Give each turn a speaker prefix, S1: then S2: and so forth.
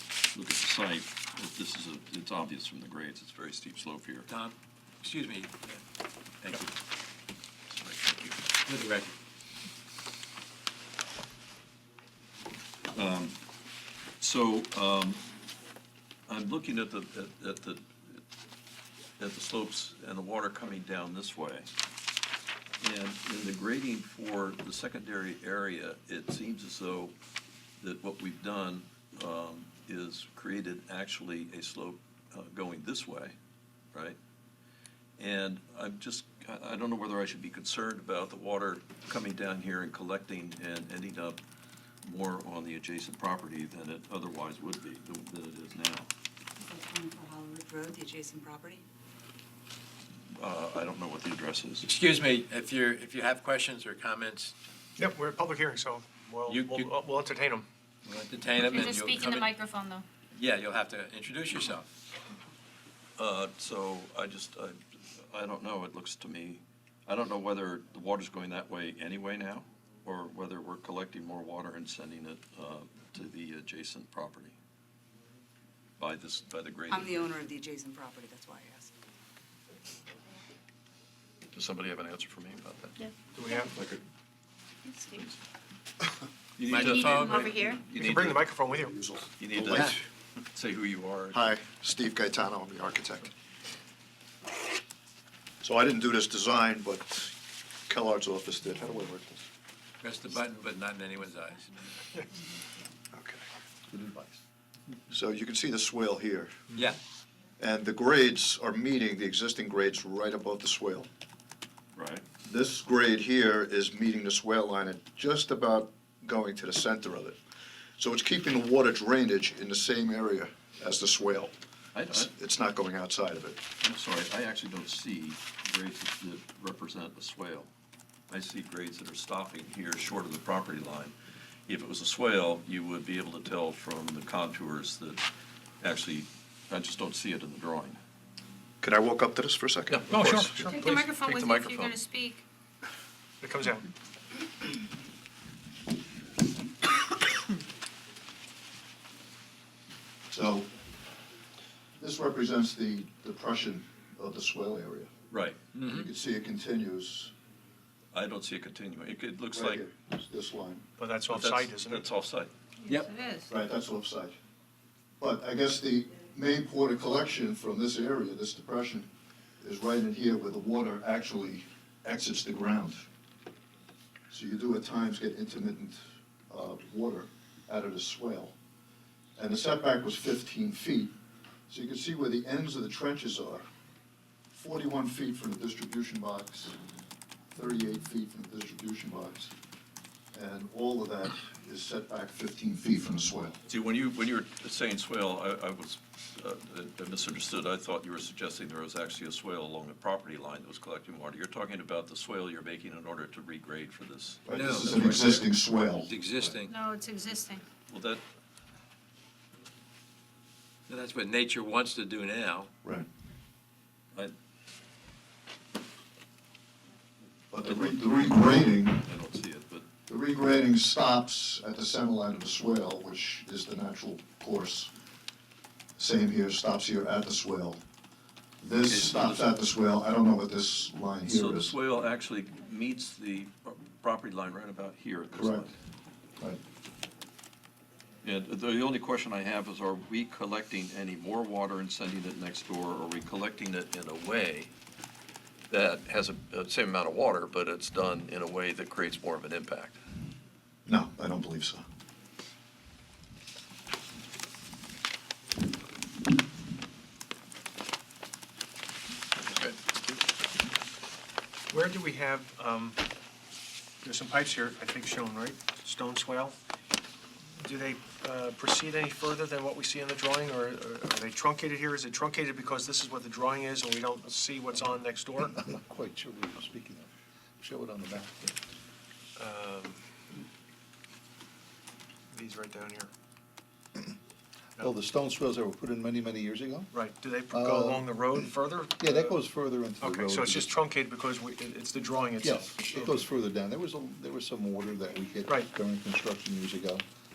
S1: site, it- this is, a- it's obvious from the grades, it's a very steep slope here.
S2: Tom, excuse me,
S1: Thank you.
S2: Sorry, thank you. for the record.
S1: So um, I'm looking at the, at- at the, at the slopes and the water coming down this way. And in the grading for the secondary area, it seems as though that what we've done um, is created actually a slope uh, going this way, right? And I'm just, I, I don't know whether I should be concerned about the water coming down here and collecting and ending up more on the adjacent property than it otherwise would be, than than it is now.
S3: Is that coming from Hollow Ridge Road, the adjacent property?
S1: Uh, I don't know what the address is.
S2: Excuse me, if you're, if you have questions or comments,
S4: Yep, we're at public hearing, so we'll,
S2: You-
S4: we'll- uh,
S2: you-
S4: we'll we'll entertain them.
S2: we'll entertain
S5: You
S2: them
S5: can
S2: and
S5: just
S2: you'll
S5: speak in
S2: come
S5: the
S2: in-
S5: microphone, though.
S2: Yeah, you'll have to introduce yourself.
S1: Uh, So I just, I- I don't know, it looks to me, I don't know whether the water's going that way anyway now, or whether we're collecting more water and sending it uh, to the adjacent property by this, by the grading.
S3: I'm the owner of the adjacent property, that's why I asked.
S1: Does somebody have an answer for me about that?
S4: Do we have,
S1: If I could-
S2: You
S1: You need
S2: might
S1: to,
S2: just- Microphone.
S5: Over here.
S1: you
S4: you
S1: need
S4: can bring the
S1: to,
S4: microphone with you.
S1: you need to
S6: Light.
S1: say who you are.
S6: Hi, Steve Gaetano, I'm the architect. So I didn't do this design, but Kellard's office did. How do I work this?
S2: Press the button, but not in anyone's eyes.
S6: Okay.
S1: Good advice.
S6: So you can see the swale here,
S2: Yeah,
S6: and the grades are meeting the existing grades right above the swale.
S1: Right,
S6: This grade here is meeting the swale line and just about going to the center of it. So it's keeping the water drainage in the same area as the swale.
S1: I, I,
S6: It's it's not going outside of it.
S1: I'm sorry, I actually don't see grades that represent a swale. I see grades that are stopping here short of the property line. If it was a swale, you would be able to tell from the contours that actually, I just don't see it in the drawing.
S6: Could I walk up to this for a second?
S1: Yeah. Oh, sure,
S6: sure.
S5: Take the microphone
S1: Take
S5: with
S1: the
S5: you if you're
S1: microphone.
S5: going to speak.
S4: It comes out.
S6: So this represents the depression of the swell area.
S1: Right.
S6: You can see it continues
S1: I don't see it continuing. It, it looks
S6: right
S1: like.
S6: here, this- this line.
S4: But that's
S1: but that's-
S4: offsite, isn't it?
S1: That's offsite.
S2: Yep.
S5: It is.
S6: Right, that's offsite. But I guess the main port of collection from this area, this depression, is right in here where the water actually exits the ground. So you do at times get intermittent uh, water out of the swale. And the setback was 15 feet, so you can see where the ends of the trenches are. 41 feet from the distribution box, 38 feet from the distribution box, and all of that is set back 15 feet from the swale.
S1: See, when you, when you were saying swale, I, I was, uh, I misunderstood. I thought you were suggesting there was actually a swale along the property line that was collecting water. You're talking about the swale you're making in order to regrade for this.
S6: Right,
S2: No,
S6: this is
S2: that's
S6: an
S2: right.
S6: existing swale.
S2: It's existing.
S5: No, it's existing.
S1: Well, that,
S2: And That's what nature wants to do now.
S6: Right.
S1: I,
S6: But the re- the regrading,
S1: I don't see it, but
S6: the regrading stops at the center line of the swale, which is the natural course. Same here, stops here at the swale. This stops at the swale, I don't know what this line
S1: so
S6: here
S1: the
S6: is.
S1: swale actually meets the pro- property line right about here at this line.
S6: Correct. Right.
S1: And the only question I have is, are we collecting any more water and sending it next door? Are we collecting it in a way that has a- the same amount of water, but it's done in a way that creates more of an impact?
S6: No, I don't believe so.
S1: Okay.
S4: Where do we have, um, there's some pipes here, I think shown, right? Stone swale. Do they uh, proceed any further than what we see in the drawing, or or are they truncated here? Is it truncated because this is what the drawing is and we don't see what's on next door?
S7: I'm not quite sure what you're speaking of. Show it on the map.
S4: These right down here.
S7: Oh, the stone swells that were put in many, many years ago?
S4: Right, do they go
S7: Uh,
S4: along the road further?
S7: Yeah, that goes further into the road.
S4: Okay, so it's just truncated because we, it- it's the drawing
S7: Yeah,
S4: itself?
S7: it goes further down. There was, a- there was some water that we hit
S4: Right.
S7: during construction years ago,